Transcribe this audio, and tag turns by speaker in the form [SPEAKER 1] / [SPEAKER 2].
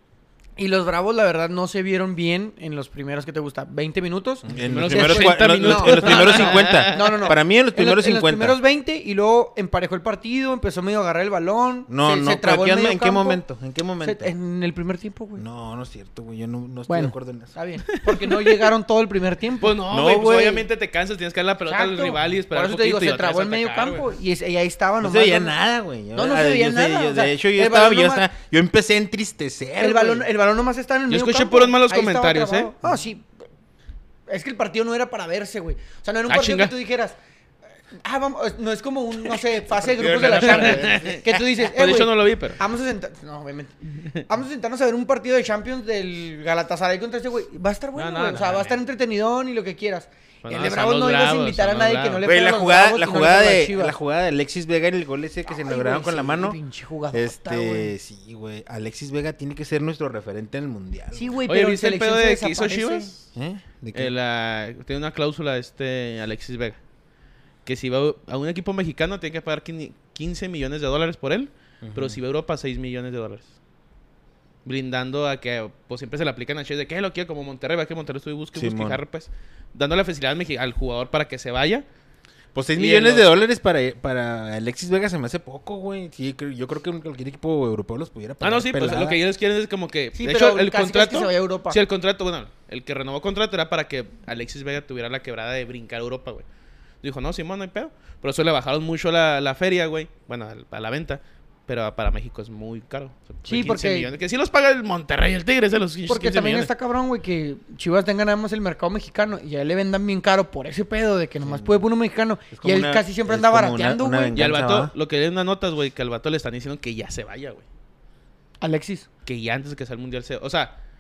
[SPEAKER 1] Y los Bravos, la verdad, no se vieron bien en los primeros que te gusta, 20 minutos.
[SPEAKER 2] En los
[SPEAKER 3] Primeros
[SPEAKER 2] primeros,
[SPEAKER 3] 60
[SPEAKER 2] cua- no,
[SPEAKER 3] minutos.
[SPEAKER 2] no, en los primeros
[SPEAKER 1] No, no, no.
[SPEAKER 2] 50.
[SPEAKER 1] No, no, no.
[SPEAKER 2] Para mí en los
[SPEAKER 1] En
[SPEAKER 2] primeros
[SPEAKER 1] en
[SPEAKER 2] 50.
[SPEAKER 1] primeros 20 y luego emparejó el partido, empezó medio a agarrar el balón.
[SPEAKER 2] no,
[SPEAKER 1] se-
[SPEAKER 2] no,
[SPEAKER 1] se trabó
[SPEAKER 2] ¿en,
[SPEAKER 1] el medio
[SPEAKER 2] ¿en qué
[SPEAKER 1] campo.
[SPEAKER 2] momento? ¿En qué
[SPEAKER 1] Se-
[SPEAKER 2] momento?
[SPEAKER 1] en el primer tiempo, güey.
[SPEAKER 2] No, no es cierto, güey. Yo no, no estoy
[SPEAKER 1] Bueno. Ah,
[SPEAKER 2] de acuerdo en eso.
[SPEAKER 1] Está bien. Porque no llegaron todo el primer tiempo.
[SPEAKER 3] Pues no,
[SPEAKER 2] No,
[SPEAKER 3] güey. pues
[SPEAKER 2] güey.
[SPEAKER 3] obviamente te cansas, tienes que dar la pelota al
[SPEAKER 1] Exacto.
[SPEAKER 3] rival y esperar
[SPEAKER 1] Por eso te digo,
[SPEAKER 3] un poquito y
[SPEAKER 1] se
[SPEAKER 3] otra vez
[SPEAKER 1] trabó el medio
[SPEAKER 3] atacar,
[SPEAKER 1] campo
[SPEAKER 3] güey.
[SPEAKER 1] y, es- y ahí estaba
[SPEAKER 2] No
[SPEAKER 1] nomás.
[SPEAKER 2] se veía
[SPEAKER 1] nomás.
[SPEAKER 2] nada, güey. Yo-
[SPEAKER 1] No, no se
[SPEAKER 2] ah,
[SPEAKER 1] veía
[SPEAKER 2] yo sé,
[SPEAKER 1] nada,
[SPEAKER 2] yo-
[SPEAKER 1] o sea,
[SPEAKER 2] de hecho, yo
[SPEAKER 1] el
[SPEAKER 2] estaba,
[SPEAKER 1] balón
[SPEAKER 2] yo,
[SPEAKER 1] nomás-
[SPEAKER 2] estaba- yo empecé a entristecer.
[SPEAKER 1] El balón,
[SPEAKER 2] güey.
[SPEAKER 1] el balón nomás está en el
[SPEAKER 3] Yo
[SPEAKER 1] medio
[SPEAKER 3] escuché
[SPEAKER 1] campo.
[SPEAKER 3] puros malos
[SPEAKER 1] Ahí estaba
[SPEAKER 3] comentarios,
[SPEAKER 1] trabado.
[SPEAKER 3] ¿eh?
[SPEAKER 1] No, sí. Es que el partido no era para verse, güey. O sea, no era un
[SPEAKER 3] Ah,
[SPEAKER 1] partido
[SPEAKER 3] chinga.
[SPEAKER 1] que tú dijeras... Ah, vamos, no es como un, no sé, fase de
[SPEAKER 3] Partido
[SPEAKER 1] grupos de la
[SPEAKER 3] no era para
[SPEAKER 1] Champions. Que tú dices, eh,
[SPEAKER 3] Pues de hecho
[SPEAKER 1] güey,
[SPEAKER 3] no lo vi, pero.
[SPEAKER 1] Vamos a sentarnos. No, obviamente. Vamos a sentarnos a ver un partido de Champions del Galatasaray contra este güey. Va a estar bueno,
[SPEAKER 3] No, no,
[SPEAKER 1] güey. o
[SPEAKER 3] no,
[SPEAKER 1] sea, va
[SPEAKER 3] no.
[SPEAKER 1] a estar entretenidón y lo que quieras.
[SPEAKER 3] Pues
[SPEAKER 1] el
[SPEAKER 3] no,
[SPEAKER 1] de
[SPEAKER 3] son
[SPEAKER 1] Bravos
[SPEAKER 3] los
[SPEAKER 1] no ibas a
[SPEAKER 3] Bravos,
[SPEAKER 1] invitar a
[SPEAKER 3] son
[SPEAKER 1] nadie
[SPEAKER 3] los
[SPEAKER 1] que no le
[SPEAKER 2] Güey,
[SPEAKER 1] pegara
[SPEAKER 2] la
[SPEAKER 1] a los
[SPEAKER 2] jugada,
[SPEAKER 1] Bravos y no
[SPEAKER 2] la
[SPEAKER 1] le pegara
[SPEAKER 2] jugada
[SPEAKER 1] a
[SPEAKER 2] de
[SPEAKER 1] Chivas.
[SPEAKER 2] la jugada de Alexis Vega en el gol ese que se
[SPEAKER 1] Ay,
[SPEAKER 2] lograron
[SPEAKER 1] güey,
[SPEAKER 2] con la
[SPEAKER 1] sí,
[SPEAKER 2] mano.
[SPEAKER 1] pinche jugadota,
[SPEAKER 2] Este,
[SPEAKER 1] güey.
[SPEAKER 2] sí, güey. Alexis Vega tiene que ser nuestro referente en el mundial.
[SPEAKER 1] Sí, güey,
[SPEAKER 3] Oye,
[SPEAKER 1] pero
[SPEAKER 3] ¿viste el pedo de que hizo Chivas?
[SPEAKER 2] ¿Eh? ¿De qué?
[SPEAKER 3] Eh, la- tiene una cláusula este Alexis Vega. Que si va a un equipo mexicano tiene que pagar 15 15 millones de dólares por él. Pero si va a Europa, 6 millones de dólares. Brindando a que pues siempre se le aplican a Chivas de que "Eh, lo quiero como Monterrey, va que Monterrey estuvo y busque, busque,
[SPEAKER 2] Simón.
[SPEAKER 3] y jarre, pues. Dando la facilidad al, mexi- al jugador para que se vaya.
[SPEAKER 2] Pues 6
[SPEAKER 3] Y
[SPEAKER 2] millones
[SPEAKER 3] en
[SPEAKER 2] de
[SPEAKER 3] los-
[SPEAKER 2] dólares para, para Alexis Vega se me hace poco, güey. Sí, creo- yo creo que un- cualquier equipo europeo los pudiera
[SPEAKER 3] Ah,
[SPEAKER 2] pagar
[SPEAKER 3] no, sí, pues
[SPEAKER 2] pelada.
[SPEAKER 3] lo que ellos quieren es como que.
[SPEAKER 1] Sí,
[SPEAKER 3] de
[SPEAKER 1] pero
[SPEAKER 3] hecho,
[SPEAKER 1] casi, casi
[SPEAKER 3] el
[SPEAKER 1] que
[SPEAKER 3] contrato.
[SPEAKER 1] se vaya a Europa.
[SPEAKER 3] Sí, el contrato, bueno, el que renovó contrato era para que Alexis Vega tuviera la quebrada de brincar a Europa, güey. Dijo, no, Simón, no hay pedo. Por eso le bajaron mucho la, la feria, güey. Bueno, al- a la venta. Pero para México es muy caro. O sea,
[SPEAKER 1] Sí,
[SPEAKER 3] 15
[SPEAKER 1] porque-
[SPEAKER 3] millones, que sí los paga el Monterrey, el Tigres, de los 15
[SPEAKER 1] Porque también
[SPEAKER 3] millones.
[SPEAKER 1] está cabrón, güey, que Chivas tenga nada más el mercado mexicano y a él le vendan bien caro por ese pedo de que nomás puede uno mexicano.
[SPEAKER 2] Es
[SPEAKER 1] Y
[SPEAKER 2] como
[SPEAKER 1] él
[SPEAKER 2] una-
[SPEAKER 1] casi siempre
[SPEAKER 2] es
[SPEAKER 1] anda
[SPEAKER 2] como una-
[SPEAKER 1] barateando,
[SPEAKER 2] una
[SPEAKER 1] güey.
[SPEAKER 2] venganza.
[SPEAKER 3] Y al vato,
[SPEAKER 2] ¿va?
[SPEAKER 3] lo que le unas notas, güey, que al vato le están diciendo que ya se vaya, güey.
[SPEAKER 1] Alexis.
[SPEAKER 3] Que ya antes de que sea el mundial se. O sea,